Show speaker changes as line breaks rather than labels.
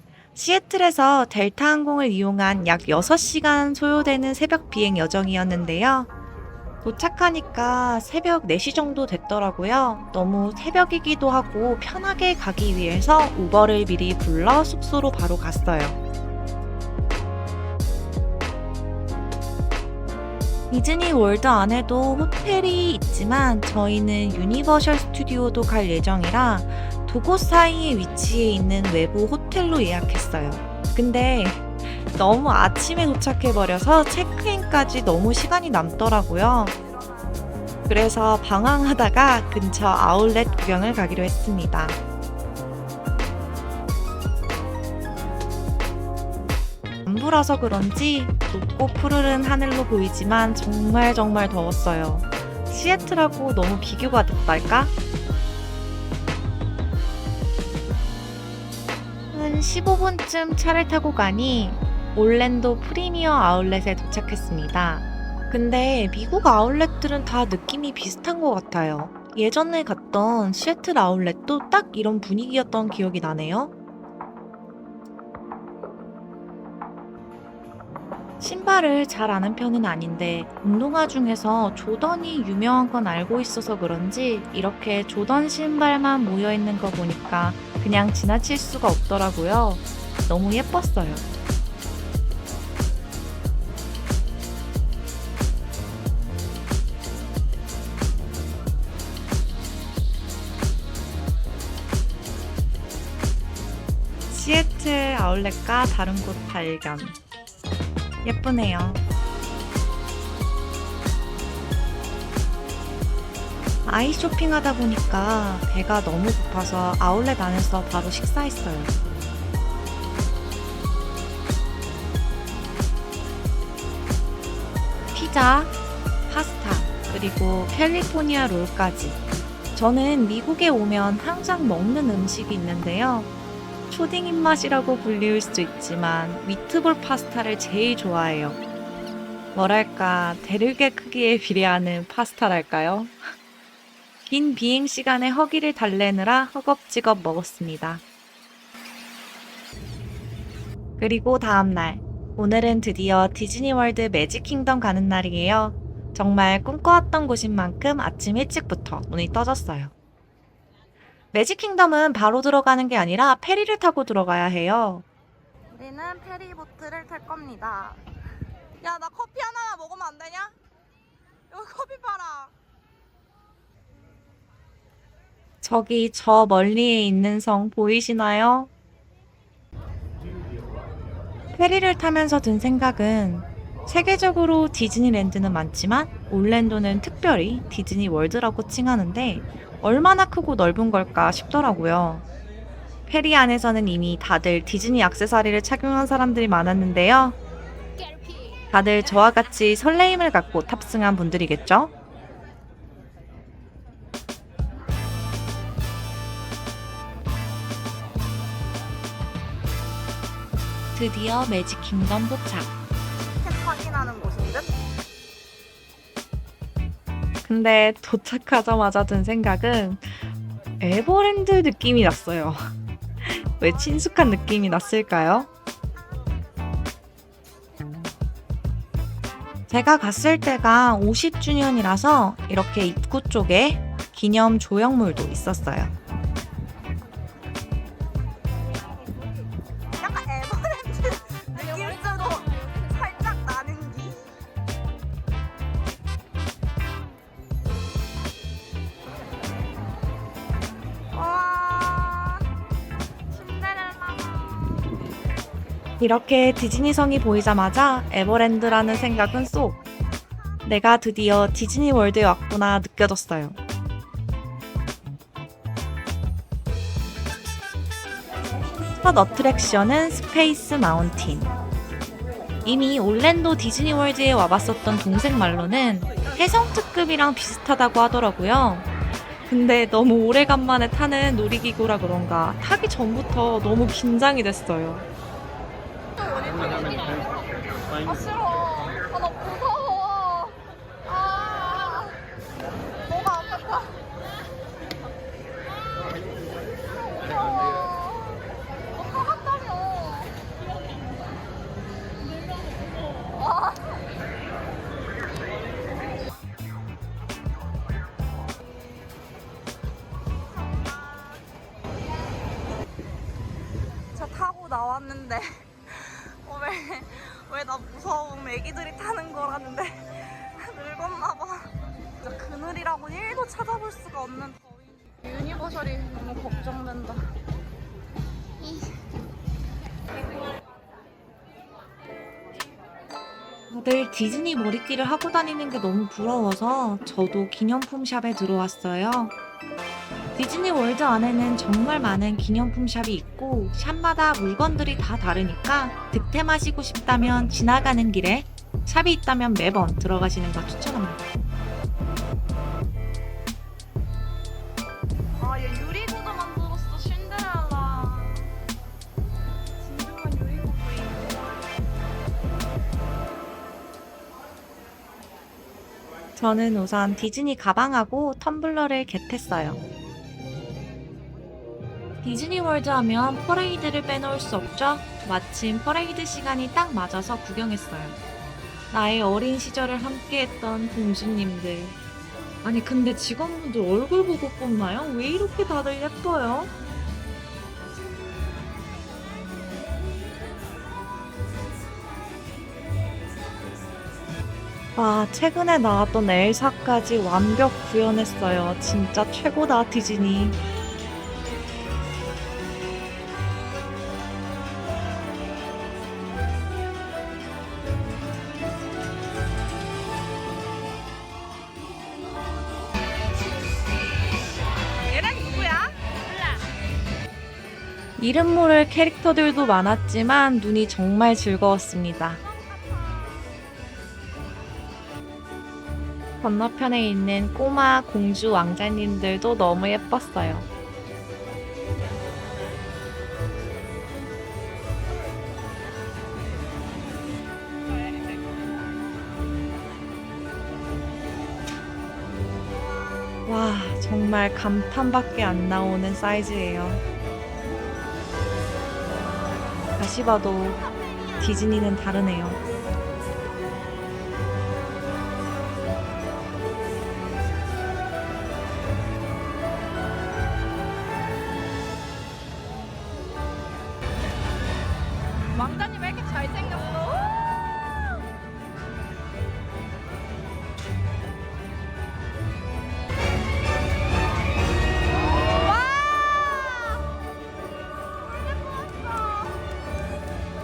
시애틀에서 델타 항공을 이용한 약 6시간 소요되는 새벽 비행 여정이었는데요. 도착하니까 새벽 4시 정도 됐더라고요. 너무 새벽이기도 하고 편하게 가기 위해서 우버를 미리 불러 숙소로 바로 갔어요. 디즈니 월드 안에도 호텔이 있지만 저희는 유니버셜 스튜디오도 갈 예정이라 두곳 사이에 위치해 있는 외부 호텔로 예약했어요. 근데 너무 아침에 도착해버려서 체크인까지 너무 시간이 남더라고요. 그래서 방황하다가 근처 아울렛 구경을 가기로 했습니다. 안부라서 그런지 높고 푸르른 하늘로 보이지만 정말 정말 더웠어요. 시애틀하고 너무 비교가 됐달까? 한 15분쯤 차를 타고 가니 올랜도 프리미어 아울렛에 도착했습니다. 근데 미국 아울렛들은 다 느낌이 비슷한 것 같아요. 예전에 갔던 시애틀 아울렛도 딱 이런 분위기였던 기억이 나네요. 신발을 잘 아는 편은 아닌데 운동화 중에서 조던이 유명한 건 알고 있어서 그런지 이렇게 조던 신발만 모여 있는 거 보니까 그냥 지나칠 수가 없더라고요. 너무 예뻤어요. 시애틀 아울렛과 다른 곳 발견. 예쁘네요. 아이 쇼핑하다 보니까 배가 너무 고파서 아울렛 안에서 바로 식사했어요. 피자, 파스타, 그리고 캘리포니아 롤까지. 저는 미국에 오면 항상 먹는 음식이 있는데요. 초딩 입맛이라고 불리울 수도 있지만 미트볼 파스타를 제일 좋아해요. 뭐랄까 대륙의 크기에 비례하는 파스타랄까요? 긴 비행 시간에 허기를 달래느라 허겁지겁 먹었습니다. 그리고 다음날 오늘은 드디어 디즈니 월드 매직 킹덤 가는 날이에요. 정말 꿈꿔왔던 곳인 만큼 아침 일찍부터 눈이 떠졌어요. 매직 킹덤은 바로 들어가는 게 아니라 페리를 타고 들어가야 해요.
우리는 페리보트를 탈 겁니다. 야, 나 커피 하나만 먹으면 안 되냐? 여기 커피 팔아.
저기 저 멀리에 있는 성 보이시나요? 페리를 타면서 든 생각은 세계적으로 디즈니랜드는 많지만 올랜도는 특별히 디즈니 월드라고 칭하는데 얼마나 크고 넓은 걸까 싶더라고요. 페리 안에서는 이미 다들 디즈니 액세서리를 착용한 사람들이 많았는데요. 다들 저와 같이 설레임을 갖고 탑승한 분들이겠죠? 드디어 매직 킹덤 도착. 근데 도착하자마자 든 생각은 에버랜드 느낌이 났어요. 왜 친숙한 느낌이 났을까요? 제가 갔을 때가 50주년이라서 이렇게 입구 쪽에 기념 조형물도 있었어요. 이렇게 디즈니성이 보이자마자 에버랜드라는 생각은 쏙. 내가 드디어 디즈니 월드에 왔구나 느껴졌어요. 첫 어트랙션은 스페이스 마운틴. 이미 올랜도 디즈니 월드에 와봤었던 동생 말로는 해성 특급이랑 비슷하다고 하더라고요. 근데 너무 오래간만에 타는 놀이기구라 그런가 타기 전부터 너무 긴장이 됐어요.
아 싫어. 아 나 무서워. 아 뭐가 아팠다. 무서워. 엄마 갔다며. 아. 차 타고 나왔는데. 왜왜 나 무서움 애기들이 타는 거라는데 늙었나 봐. 진짜 그늘이라고는 1도 찾아볼 수가 없는 더위. 유니버셜이 너무 걱정된다. 이.
다들 디즈니 머리띠를 하고 다니는 게 너무 부러워서 저도 기념품 샵에 들어왔어요. 디즈니 월드 안에는 정말 많은 기념품 샵이 있고 샵마다 물건들이 다 다르니까 득템하시고 싶다면 지나가는 길에 샵이 있다면 매번 들어가시는 거 추천합니다.
아, 얘 유리구두 만들었어, 신데렐라. 진정한 유리구두인.
저는 우선 디즈니 가방하고 텀블러를 겟했어요. 디즈니 월드 하면 퍼레이드를 빼놓을 수 없죠? 마침 퍼레이드 시간이 딱 맞아서 구경했어요. 나의 어린 시절을 함께했던 공주님들. 아니 근데 직원분들 얼굴 보고 뽑나요? 왜 이렇게 다들 예뻐요? 와, 최근에 나왔던 엘사까지 완벽 구현했어요. 진짜 최고다, 디즈니. 이름 모를 캐릭터들도 많았지만 눈이 정말 즐거웠습니다. 건너편에 있는 꼬마 공주 왕자님들도 너무 예뻤어요. 와, 정말 감탄밖에 안 나오는 사이즈예요. 다시 봐도 디즈니는 다르네요.
왕자님 왜 이렇게 잘생겼어?